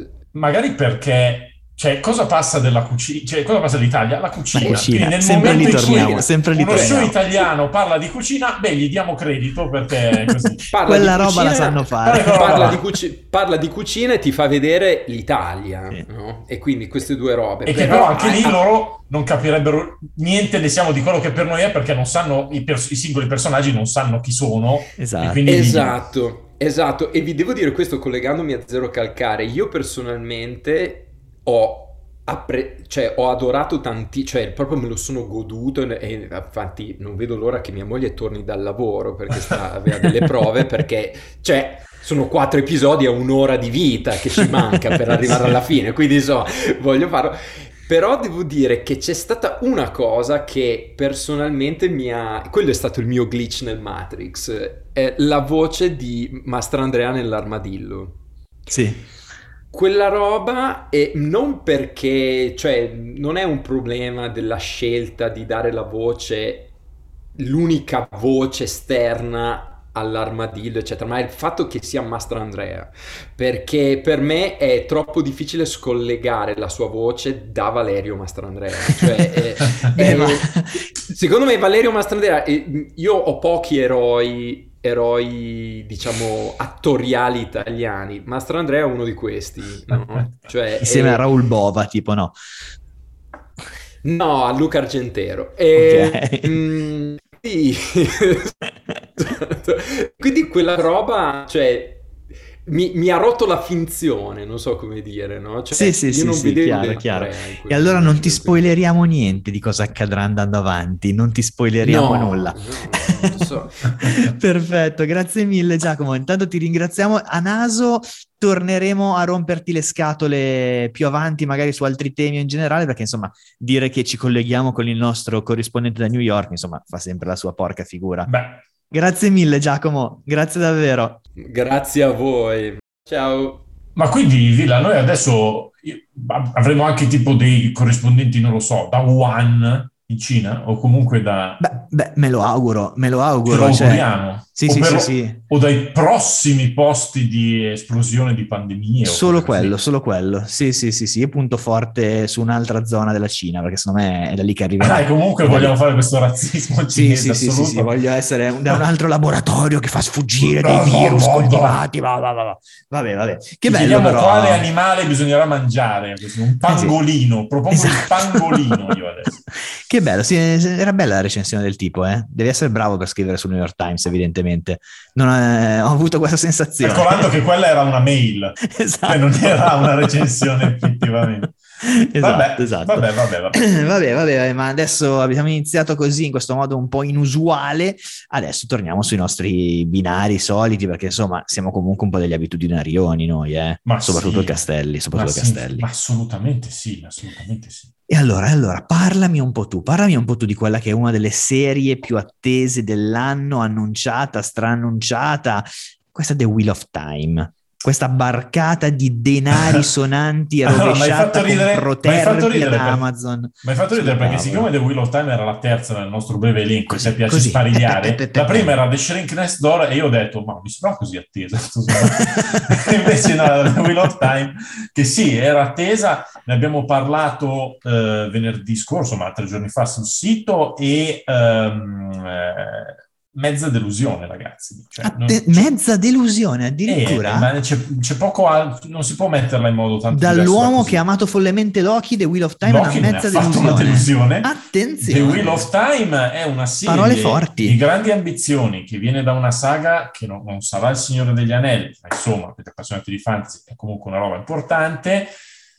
magari perché cioè, cosa passa della cucina? Cioè, cosa passa dall'Italia? La cucina. La cucina. nel sempre momento lì torniamo, in cui sempre lì uno show italiano parla di cucina, beh, gli diamo credito perché così. Quella roba cucina, la sanno fare. Parla di, cuci- parla di, cucina e ti fa vedere l'Italia, sì. no? E quindi queste due robe. E però, che però anche lì loro non capirebbero niente, ne siamo di quello che per noi è perché non sanno, i, pers- i singoli personaggi non sanno chi sono. Esatto. Esatto. Esatto, e vi devo dire questo collegandomi a Zero Calcare, io personalmente ho Appre- cioè, ho adorato tanti, cioè proprio me lo sono goduto e, infatti non vedo l'ora che mia moglie torni dal lavoro perché sta, aveva delle prove perché cioè sono quattro episodi a un'ora di vita che ci manca per arrivare alla fine quindi so voglio farlo. Però devo dire che c'è stata una cosa che personalmente mi ha quello è stato il mio glitch nel Matrix è la voce di Mastrandrea nell'armadillo. Sì quella roba e non perché, cioè, non è un problema della scelta di dare la voce, l'unica voce esterna all'armadillo, eccetera, ma è il fatto che sia Mastro Andrea, perché per me è troppo difficile scollegare la sua voce da Valerio Mastrandrea. Cioè, è, Beh, è, ma... Secondo me Valerio Mastrandrea, io ho pochi eroi eroi, diciamo, attoriali italiani. Mastro Andrea è uno di questi, no? Cioè, Insieme è... a Raul Bova, tipo, no? No, a Luca Argentero. E, okay. mh, sì. Quindi quella roba, cioè, mi, mi, ha rotto la finzione, non so come dire, no? Cioè, sì, sì, sì, sì chiaro, chiaro. E allora non ti spoileriamo niente di cosa accadrà andando avanti, non ti spoileriamo no, nulla. No, so. Perfetto, grazie mille Giacomo. Intanto ti ringraziamo. A naso torneremo a romperti le scatole più avanti, magari su altri temi in generale, perché insomma dire che ci colleghiamo con il nostro corrispondente da New York, insomma, fa sempre la sua porca figura. Beh. Grazie mille Giacomo, grazie davvero. Grazie a voi. Ciao. Ma quindi Villa, noi adesso avremo anche tipo dei corrispondenti, non lo so, da Wuhan in Cina o comunque da... Beh, beh me lo auguro, me lo auguro. Ce lo cioè... Sì, o, sì, per... sì, o dai prossimi posti di esplosione di pandemie. Solo quello, solo quello. Sì, sì, sì, sì, punto forte su un'altra zona della Cina, perché secondo me è da lì che arriverà. Ah, comunque vogliamo fare questo razzismo sì, sì, sì, sì, sì, voglio essere da un altro laboratorio che fa sfuggire dei virus coltivati. Va, va, va. Vabbè, vabbè. Che bello Vediamo però... quale animale bisognerà mangiare. Un pangolino, sì. propongo esatto. il pangolino io adesso. che bello, sì, era bella la recensione del tipo, eh? Devi essere bravo per scrivere sul New York Times, evidentemente non è, ho avuto questa sensazione. Calcolando che quella era una mail, esatto. e non era una recensione effettivamente. Esatto, vabbè, esatto. Vabbè, vabbè, vabbè. vabbè, vabbè, ma adesso abbiamo iniziato così, in questo modo un po' inusuale. Adesso torniamo sui nostri binari soliti, perché insomma siamo comunque un po' degli abitudinarioni noi, eh? Ma soprattutto sì. Castelli, Ma soprattutto sì, Castelli. ma assolutamente sì, assolutamente sì. E allora, allora, parlami un po' tu, parlami un po' tu di quella che è una delle serie più attese dell'anno, annunciata, strannunciata, questa The Wheel of Time. Questa barcata di denari sonanti e rovesciata fatto ridere- da per- Amazon. Mi hai fatto ridere perché siccome The Wheel of Time era la terza nel nostro breve elenco, se piace così. sparigliare, la prima era The Shrink Next Door e io ho detto, ma mi sembra così attesa. Invece no, The Wheel of Time, che sì, era attesa, ne abbiamo parlato eh, venerdì scorso, ma tre giorni fa sul sito e ehm, eh, mezza delusione, ragazzi. Cioè, non- Atte- mezza delusione eh, addirittura ma c'è, c'è poco altro, non si può metterla in modo tanto da dall'uomo così. che ha amato follemente Loki, The Wheel of Time Loki è non una mezza affatto una delusione. delusione. The Attenzione. Wheel of Time è una serie di grandi ambizioni che viene da una saga che non, non sarà il Signore degli Anelli, ma insomma, per appassionati di fantasy è comunque una roba importante.